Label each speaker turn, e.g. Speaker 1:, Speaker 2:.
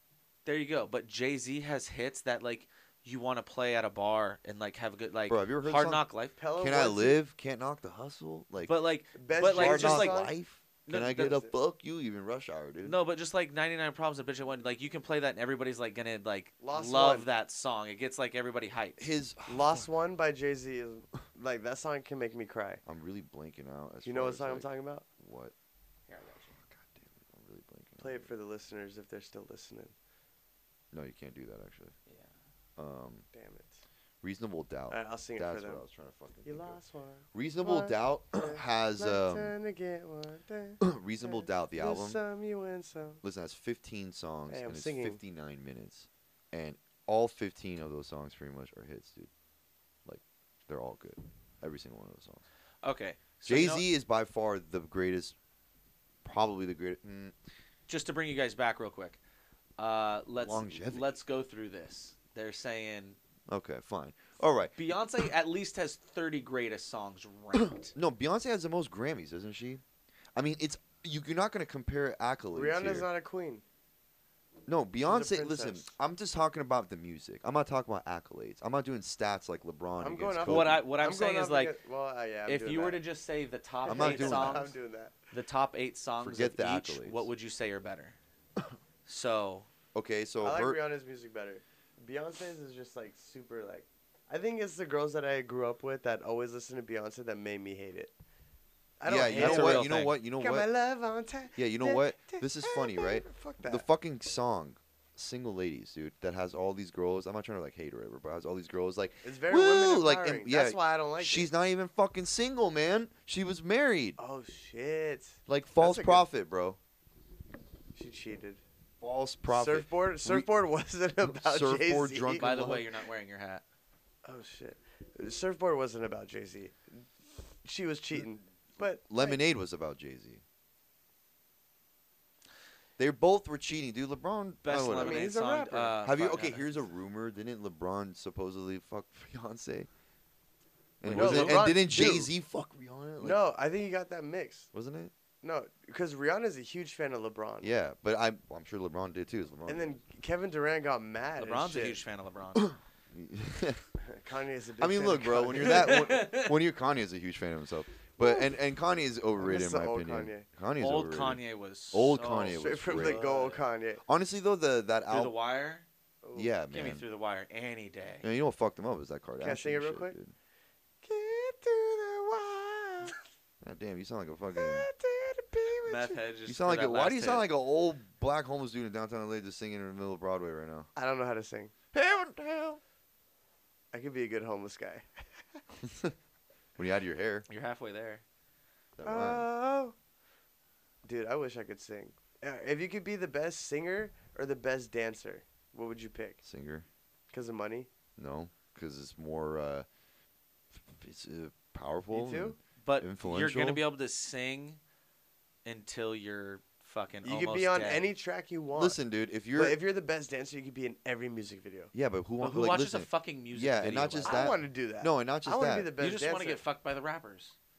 Speaker 1: there you go. But Jay Z has hits that like you want to play at a bar and like have a good like
Speaker 2: Bro, have you ever heard the
Speaker 1: Hard
Speaker 2: song?
Speaker 1: Knock Life.
Speaker 3: Pello
Speaker 2: Can I
Speaker 3: wants it.
Speaker 2: live? Can't knock the hustle. Like
Speaker 1: But like,
Speaker 3: Best
Speaker 1: but, like,
Speaker 3: Jar
Speaker 2: hard
Speaker 1: just,
Speaker 2: knock
Speaker 3: Knock
Speaker 1: like-
Speaker 3: song?
Speaker 2: life.
Speaker 1: no,
Speaker 2: Can I
Speaker 1: the-
Speaker 2: get a fuck you even rush hour, dude?
Speaker 1: no, but just like 99 Problems of Bitch I One, like you can play that and everybody's like gonna like
Speaker 3: Lost
Speaker 1: love
Speaker 3: One.
Speaker 1: that song. It gets like everybody hyped.
Speaker 2: His
Speaker 3: Lost One by Jay Z is like that song can make me cry.
Speaker 2: I'm really blanking out. As
Speaker 3: You know
Speaker 2: far
Speaker 3: what
Speaker 2: as,
Speaker 3: song I'm
Speaker 2: like,
Speaker 3: talking about?
Speaker 2: What? oh, God damn it! I'm really blanking.
Speaker 3: Play
Speaker 2: out.
Speaker 3: it for the listeners if they're still listening.
Speaker 2: No, you can't do that actually.
Speaker 1: Yeah.
Speaker 2: Um,
Speaker 3: Damn it.
Speaker 2: reasonable doubt.
Speaker 3: Alright, I'll sing it for
Speaker 2: Oh, That's
Speaker 3: them.
Speaker 2: what I was trying to fucking.
Speaker 3: You
Speaker 2: think of.
Speaker 3: lost one.
Speaker 2: Reasonable
Speaker 3: One
Speaker 2: doubt
Speaker 3: day,
Speaker 2: has
Speaker 3: my
Speaker 2: um.
Speaker 3: turn to get one day.
Speaker 2: reasonable doubt. The
Speaker 3: Lose
Speaker 2: album.
Speaker 3: some, you win some.
Speaker 2: Listen, that's 15 songs
Speaker 3: Hey, I'm
Speaker 2: and it's
Speaker 3: singing.
Speaker 2: 59 minutes, and all 15 of those songs pretty much are hits, dude. Like, they're all good. Every single one of those songs.
Speaker 1: Okay. So
Speaker 2: Jay
Speaker 1: you
Speaker 2: Z
Speaker 1: know-
Speaker 2: is by far the greatest, probably the greatest. Mm,
Speaker 1: just to bring you guys back real quick. Uh, let's
Speaker 2: Longevity.
Speaker 1: let's go through this. They're saying
Speaker 2: okay, fine. All right.
Speaker 1: Beyonce at least has 30 greatest songs ranked.
Speaker 2: No, Beyonce has the most Grammys, doesn't she? I mean, it's you, you're not gonna compare accolades.
Speaker 3: Rihanna's
Speaker 2: here.
Speaker 3: not a queen.
Speaker 2: No, Beyonce. Listen,
Speaker 3: princess.
Speaker 2: I'm just talking about the music. I'm not talking about accolades. I'm not doing stats like LeBron.
Speaker 3: I'm
Speaker 2: against
Speaker 3: going off
Speaker 2: Kobe.
Speaker 1: what I what I'm,
Speaker 3: going
Speaker 1: saying
Speaker 3: off
Speaker 1: is like
Speaker 3: against- well, uh, yeah, I'm
Speaker 1: if
Speaker 3: doing
Speaker 1: you were to
Speaker 3: that.
Speaker 1: just say the top
Speaker 2: I'm not
Speaker 1: eight
Speaker 2: doing that.
Speaker 3: I'm
Speaker 1: songs,
Speaker 3: doing that.
Speaker 1: the top eight songs
Speaker 2: Forget
Speaker 1: of
Speaker 2: the
Speaker 1: each,
Speaker 2: accolades.
Speaker 1: what would you say are better? so
Speaker 2: Okay, so
Speaker 3: I like
Speaker 2: her,
Speaker 3: Rihanna's music better. Beyonce's is just like super like. I think it's the girls that I grew up with that always listen to Beyonce that made me hate it. I don't
Speaker 2: yeah,
Speaker 3: hate
Speaker 2: you know
Speaker 3: it.
Speaker 1: That's a
Speaker 2: what?
Speaker 1: real
Speaker 2: You know
Speaker 1: thing.
Speaker 2: what? You know
Speaker 3: Got my
Speaker 2: what?
Speaker 3: love on tap.
Speaker 2: Yeah, you know what? This is funny, right?
Speaker 3: Fuck that.
Speaker 2: The fucking song, "Single Ladies," dude, that has all these girls. I'm not trying to like hate her, or whatever, but has all these girls like
Speaker 3: it's very
Speaker 2: Woo!
Speaker 3: women
Speaker 2: Like,
Speaker 3: like
Speaker 2: and-
Speaker 3: That's
Speaker 2: yeah,
Speaker 3: why I don't like
Speaker 2: she's
Speaker 3: it.
Speaker 2: not even fucking single, man. She was married.
Speaker 3: Oh shit.
Speaker 2: Like false
Speaker 3: a good-
Speaker 2: prophet, bro.
Speaker 3: She cheated.
Speaker 2: False prophet.
Speaker 3: Surfboard. Surfboard wasn't about
Speaker 2: Surfboard
Speaker 3: Jay-Z.
Speaker 2: drunk-
Speaker 1: by the
Speaker 2: love-
Speaker 1: way, you're not wearing your hat.
Speaker 3: Oh shit. Surfboard wasn't about Jay Z. She was cheating, but
Speaker 2: Lemonade was about Jay Z. They both were cheating, dude. LeBron.
Speaker 1: Best
Speaker 2: oh, whatever.
Speaker 1: lemonade
Speaker 3: he's a
Speaker 1: song.
Speaker 3: rapper.
Speaker 1: Uh,
Speaker 2: Have you?
Speaker 1: fuck,
Speaker 2: Okay,
Speaker 1: no, no.
Speaker 2: here's a rumor. Didn't LeBron supposedly fuck Beyonce? And,
Speaker 1: Wait, no,
Speaker 2: wasn't- and
Speaker 3: LeBron-
Speaker 2: didn't
Speaker 3: dude.
Speaker 2: Jay Z fuck Rihanna? Like,
Speaker 3: no, I think you got that mixed.
Speaker 2: wasn't it?
Speaker 3: No, because Rihanna's a huge fan of LeBron.
Speaker 2: Yeah, but I'm I'm sure LeBron did too. Is LeBron?
Speaker 3: And then Kevin Durant got mad.
Speaker 1: LeBron's a
Speaker 3: and
Speaker 1: huge fan of LeBron.
Speaker 3: Kanye is a big
Speaker 2: I mean,
Speaker 3: fan
Speaker 2: look,
Speaker 3: of
Speaker 2: bro.
Speaker 3: Kanye.
Speaker 2: When you're that, when, when you're Kanye is a huge fan of himself, but and and Kanye is overrated in
Speaker 3: miss the
Speaker 2: my
Speaker 3: old
Speaker 2: opinion. Kanye's
Speaker 1: Old
Speaker 2: overrated.
Speaker 1: Kanye was
Speaker 2: Old
Speaker 1: so
Speaker 2: Kanye was
Speaker 3: straight from the
Speaker 2: great.
Speaker 3: goal, Kanye.
Speaker 2: Honestly though, the that
Speaker 1: through the
Speaker 2: album,
Speaker 1: wire.
Speaker 3: Ooh.
Speaker 2: yeah, man.
Speaker 1: Give me through the wire any day.
Speaker 2: Man, you know what fucked him up is that Kardashian.
Speaker 3: I sing it real
Speaker 2: shit,
Speaker 3: quick?
Speaker 2: dude.
Speaker 3: Get through the wire.
Speaker 2: God damn, you sound like a
Speaker 3: I
Speaker 2: fucking.
Speaker 3: dare to be with
Speaker 1: Meth
Speaker 3: you.
Speaker 1: head just
Speaker 2: You sound
Speaker 1: for
Speaker 2: like
Speaker 1: that
Speaker 2: a, why
Speaker 1: last
Speaker 2: do you sound
Speaker 1: hit.
Speaker 2: like an old black homeless dude in downtown LA just singing in the middle of Broadway right now?
Speaker 3: I don't know how to sing.
Speaker 2: Heaven, hell.
Speaker 3: I could be a good homeless guy.
Speaker 2: When you had your hair,
Speaker 1: You're halfway there. Uh,
Speaker 2: that line.
Speaker 3: Oh, dude, I wish I could sing. Uh, If you could be the best singer or the best dancer, what would you pick?
Speaker 2: singer.
Speaker 3: Because of money?
Speaker 2: No, because it's more. uh It's uh, powerful.
Speaker 3: You too?
Speaker 1: But you're gonna
Speaker 2: Influential.
Speaker 1: be able to sing until you're fucking.
Speaker 3: You could be
Speaker 1: almost
Speaker 3: on
Speaker 1: dead.
Speaker 3: any track you
Speaker 2: and-
Speaker 3: want.
Speaker 2: Listen, dude, if you're
Speaker 3: but if you're the best dancer, you could be in every music video.
Speaker 2: Yeah, but who,
Speaker 1: But
Speaker 2: wants
Speaker 1: who
Speaker 2: like,
Speaker 1: watches
Speaker 2: listen,
Speaker 1: a fucking music?
Speaker 2: yeah, and
Speaker 1: video
Speaker 2: not just
Speaker 1: like
Speaker 2: that.
Speaker 3: I want to do that.
Speaker 2: No, and not just
Speaker 3: I want
Speaker 2: that.
Speaker 3: to be the best
Speaker 1: You just
Speaker 3: dancer.
Speaker 1: want to get fucked by the rappers.